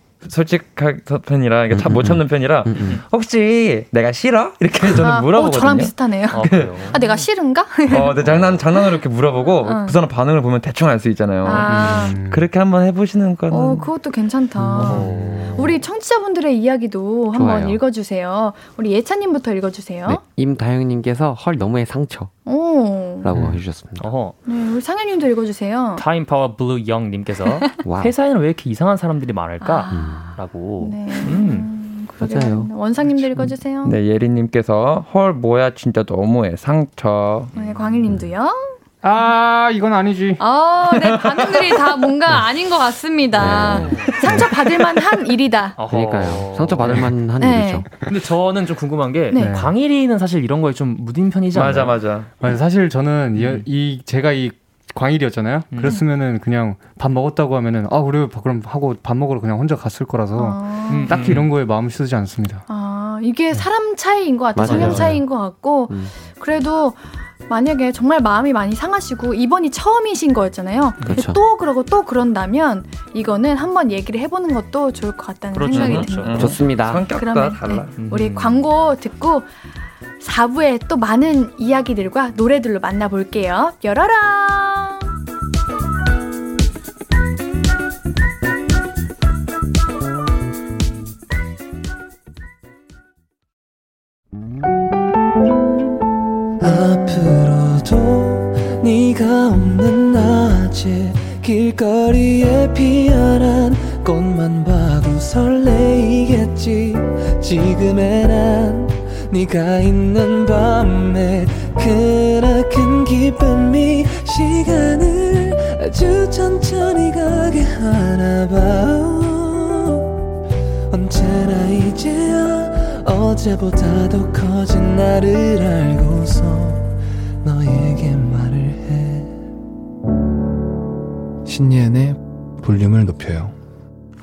솔직한 편이라 이게 참못 참는 편이라 음, 음. 혹시 내가 싫어? 이렇게 저는 아, 어, 물어보거든요. 저랑 비슷하네요. 어, 그래요. 아 내가 싫은가? 어, 내 장난 장난으로 이렇게 물어보고 응. 그 사람 반응을 보면 대충 알 수 있잖아요. 아, 음. 그렇게 한번 해보시는 거는 어 그것도 괜찮다. 어. 우리 청취자분들의 이야기도 한번 좋아요. 읽어주세요. 우리 예찬님부터 읽어주세요. 네, 임다영님께서 헐 너무의 상처 라고 오. 음. 해주셨습니다. 어허. 네, 우리 상현님도 읽어주세요. 타임 파워 블루 영님께서 와. 회사에는 왜 이렇게 이상한 사람들이 아, 많을까?라고. 네. 음. 맞아요. 원상님도 읽어주세요. 네 예리님께서 헐 뭐야 진짜 너무해 상처. 네, 광일님도요. 아 이건 아니지. 아, 네, 반응들이 다 뭔가 아닌 것 같습니다. 상처 받을 만한 일이다. 어허. 그러니까요. 상처 받을 만한 네. 일이죠. 근데 저는 좀 궁금한 게 네. 광일이는 사실 이런 거에 좀 무딘 편이지 않나요? 맞아 맞아. 맞아, 사실 저는 이, 음. 이 제가 이 광일이었잖아요. 음. 그랬으면은 그냥 밥 먹었다고 하면은 아 그래 그럼 하고 밥 먹으러 그냥 혼자 갔을 거라서 아, 음. 딱히 이런 거에 마음 쓰지 않습니다. 아, 이게 사람 차이인 것 같아요. 맞아요. 성향. 차이인 것 같고. 음. 그래도 만약에 정말 마음이 많이 상하시고 이번이 처음이신 거였잖아요. 그렇죠. 또 그러고 또 그런다면 이거는 한번 얘기를 해보는 것도 좋을 것 같다는 그렇죠, 생각이 그렇죠. 듭니다. 음. 좋습니다. 성격도 그러면 달라. 네, 우리 광고 듣고 4부에 또 많은 이야기들과 노래들로 만나볼게요. 열어라! 네가 없는 낮에 길거리에 피어난 꽃만 봐도 설레이겠지. 지금의 난 네가 있는 밤에 크나큰 기쁨이 시간을 아주 천천히 가게 하나 봐. 언제나 이제야 어제보다 더 커진 나를 알고서 너에게 신예은의 볼륨을 높여요.